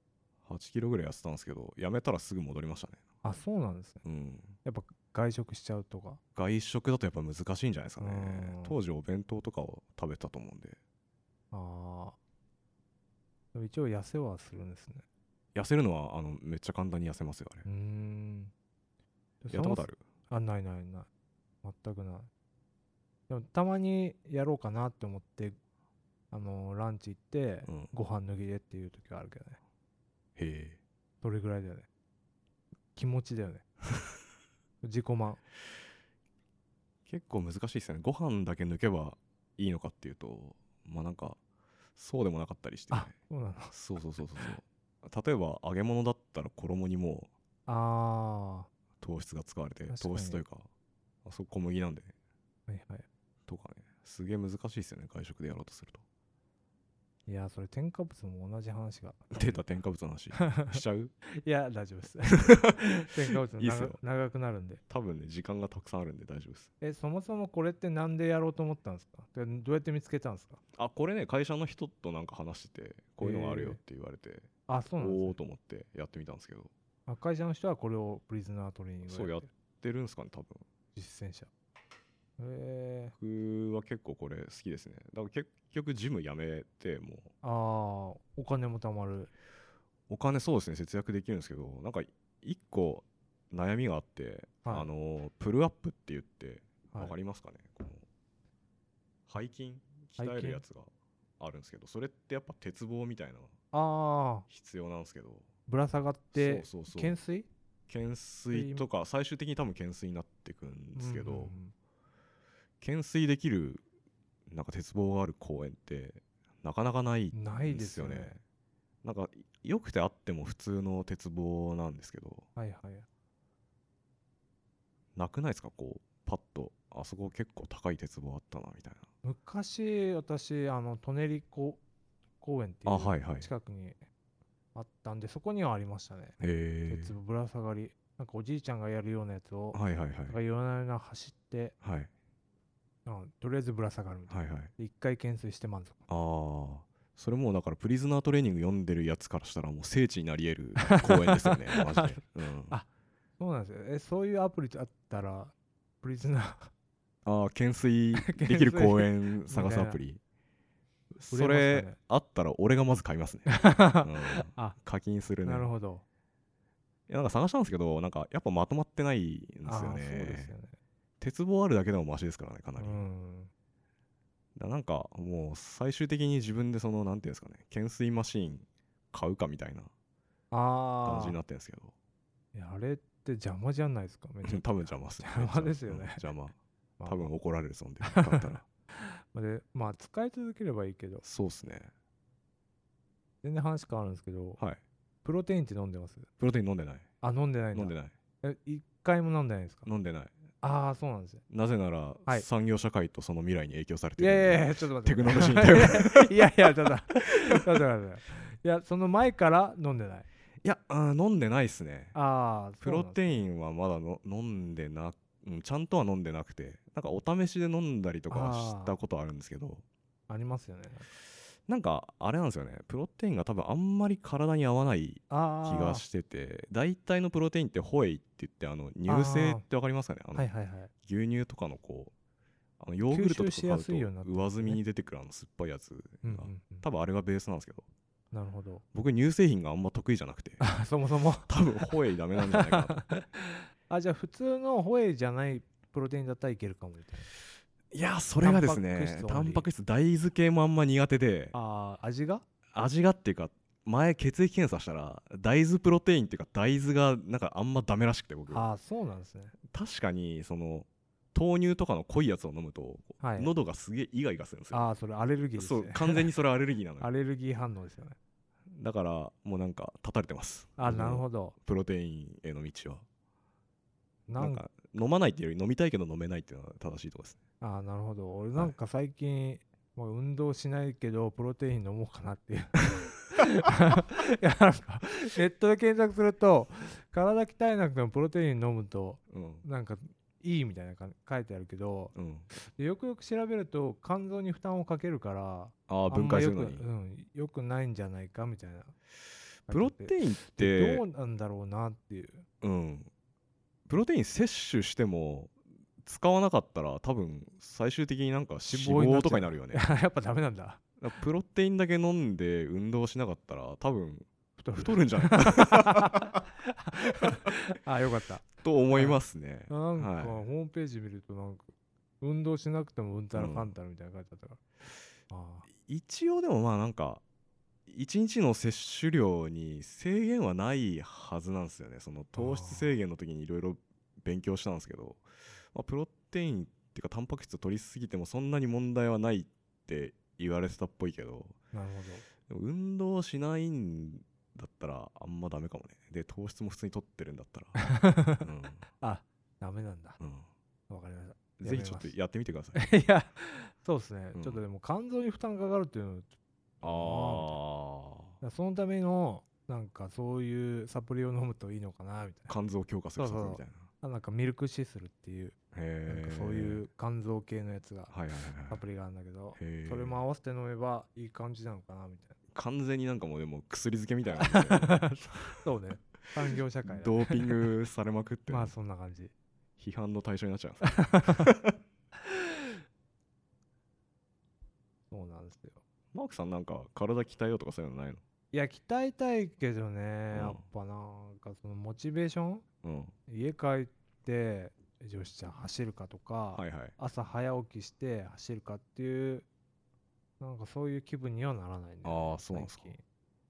な8キロぐらいやってたんですけどやめたらすぐ戻りましたねあそうなんですねうんやっぱ外食しちゃうとか外食だとやっぱ難しいんじゃないですかねうん当時お弁当とかを食べたと思うんでああでも一応痩せはするんですね痩せるのはあのめっちゃ簡単に痩せますよあれうーんやったことあるあないないない全くないでもたまにやろうかなって思ってあのーランチ行って、うんご飯抜きでっていう時はあるけどねへえそれぐらいだよね気持ちだよ ね自己満結構難しいですよねご飯だけ抜けばいいのかっていうとまあなんかそうでもなかったりしてね、あそうなのそうそうそうそうそう例えば揚げ物だったら衣にもうあ糖質が使われて確かに糖質というかあそこ小麦なんであはいはいとかねすげえ難しいですよね外食でやろうとするといやそれ添加物も同じ話が出た添加物の 話しちゃういや大丈夫です 添加物いいっす長よ長くなるんで多分ね時間がたくさんあるんで大丈夫ですえそもそもこれってなんでやろうと思ったんですかでどうやって見つけたんですかあこれね会社の人となんか話しててこういうのがあるよって言われて、あそうなんですおおねーと思ってやってみたんですけどあ会社の人はこれをプリズナートレーニングそうをややっってるてるんですかね多分実践者へえ僕は結構これ好きですねだから結局ジムやめてもうああお金も貯まるお金そうですね節約できるんですけどなんか一個悩みがあって、はいあのプルアップって言ってはい分かりますかね、この背筋鍛えるやつがあるんですけどそれってやっぱ鉄棒みたいなのがああ必要なんですけどぶら下がってそうそうそう懸垂懸垂とか最終的に多分懸垂になってくんですけど、うんうんうん懸垂できるなんか鉄棒がある公園ってなかなかないないんでですすよよねねなんかよくてあっても普通の鉄棒なんですけどはいはいなくないですかこうパッとあそこ結構高い鉄棒あったなみたい昔私あの舎人公公園ってなあはいいはいう近くにあったんでそこにはありましたねへ鉄棒ぶら下がりなんかおじいちゃんがやるようなやつをえはいはいはいなんか夜な夜な走ってはいうんとりあえずぶら下がるみたいはいはいな一回懸垂して満足あーそれもうだからプリズナートレーニング読んでるやつからしたらもう聖地になり 得る公園ですよねマジで、うん、ああそうなんですよえそういうアプリあったらプリズナーあー 懸垂できる公園探すアプリみたそいな売れますかねれあったら俺がまず買いますね、 うんあ課金するねなるほどいやなんか探したんですけどなんかやっぱまとまってないんですよねああそうですよね鉄棒あるだけでもマシですからねかうなり、んだなんかもう最終的に自分でそのなんていうんですかね懸垂マシーン買うかみたいなあ感じにあなってるんですけど いやあれって邪魔じゃないですかめっちゃ多分邪魔っすね邪魔ですよねうん邪魔まあ多分怒られるそんで買ったらでまあ使い続ければいいけどそうっすね全然話変わるんですけどはいプロテインって飲んでますプロテイン飲んでないあ飲んでないんだ飲んでないえ一回も飲んでないんですか飲んでないああそうなんですねなぜなら、はい産業社会とその未来に影響されているんでやいやいやちょっと待ってテクノロジーに頼るいやいやちょっと待ってちょっと待っていやその前から飲んでないいやうん飲んでないっすねああプロテインはまだの飲んでな、うん、ちゃんとは飲んでなくてなんかお試しで飲んだりとかはしたことあるんですけどありますよねなんかあれなんですよねプロテインが多分あんまり体に合わないあ気がしてて大体のプロテインってホエイって言ってあの乳製ってわかりますかねあてのはいはいはい牛乳とかのこうあのヨーグルトと吸か収し買やうすいようになっとてますね上澄みに出てくるあの酸っぱいやつが、うんうんうん多分あれがベースなんですけどなるほど僕乳製品があんま得意じ ゃなくてそもそも多分ホエイダメなんじゃないかなあじゃあ普通のホエイじゃないプロテインだったらいけるかも みたいいやそれがですねタタンンパパクク質大豆系もあんま苦手でなあー味が味がっていうか前血液検査したら大豆プロテインっていうか大豆がなんかあんまダメらしくて僕ああそうなんですね確かにその豆乳とかの濃いやつを飲むと、はい喉がすげえイガイガするんですよああそれアレルギーですそうね完全にそれアレルギーなのアよレルギー反応ですよねだからもうなんか立たれてますあなるどほどプロテインへの道はななんんか飲まないっていうより飲みたいけど飲めないっていうのは正しいとこですねああなるほど俺はいなんか最近、もう運動しないけどプロテイン飲もうかなっていう いやなんかネットで検索すると体鍛えなくてもプロテイン飲むとうんなんかいいみたいなか書いてあるけどうんでよくよく調べると肝臓に負担をかけるからああ分解するのにあんまよく,、うん、よくないんじゃないかみたいなプロテインっでてどうなんだろうなっていう うんプロテイン摂取しても使わなかったら多分最終的になんか脂脂肪になっちゃう肪とかになるよねやっぱダメなんだだからプロテインだけ飲んで運動しなかったら多分太る太るんじゃないかな あよか ったと思いますね、なんか、 はいホームページ見るとなんか運動しなくてもうんたらかんたらみたいなの書いてあったから、あ一応でもまあなんか1日の摂取量に制限はないはずなんですよねその糖質制限の時にいろいろ勉強したんですけど、まあ、プロテインっていうかタンパク質を取りすぎてもそんなに問題はないって言われてたっぽいけどあなるでも運動しないんだったらあんまダメかもねで糖質も普通に取ってるんだった ほどら、あダメなんだうんわかりましうん、ぜひちょっと やってみてくださいた いやそうですね、うんちょっとでも肝臓に負担かかるっていうのだかあーらそのためのなんかそういうサプリを飲むといいのかなみたいな肝臓強化するそうそう作みたいなあなんかミルクシスルっていうなんへかえそういう肝臓系のやつがはいはいはいはいサプリがあるんだけどへーそれも合わせて飲めばいい感じなのかなみたい完全になんかもうでも薬漬けみたいなもん でなそう ね産業社会だドーピングされまくって、まあそんな感じ批判の対象になっちゃうんです ねそうなんですよマークさんなんか体鍛えようとかそういうのないのいや鍛えたいけどね、うんやっぱなんかそのモチベーションうん家帰って女子ちゃん走るかとか、はいはい朝早起きして走るかっていうなんかそういう気分にはならないねああそうなんですか最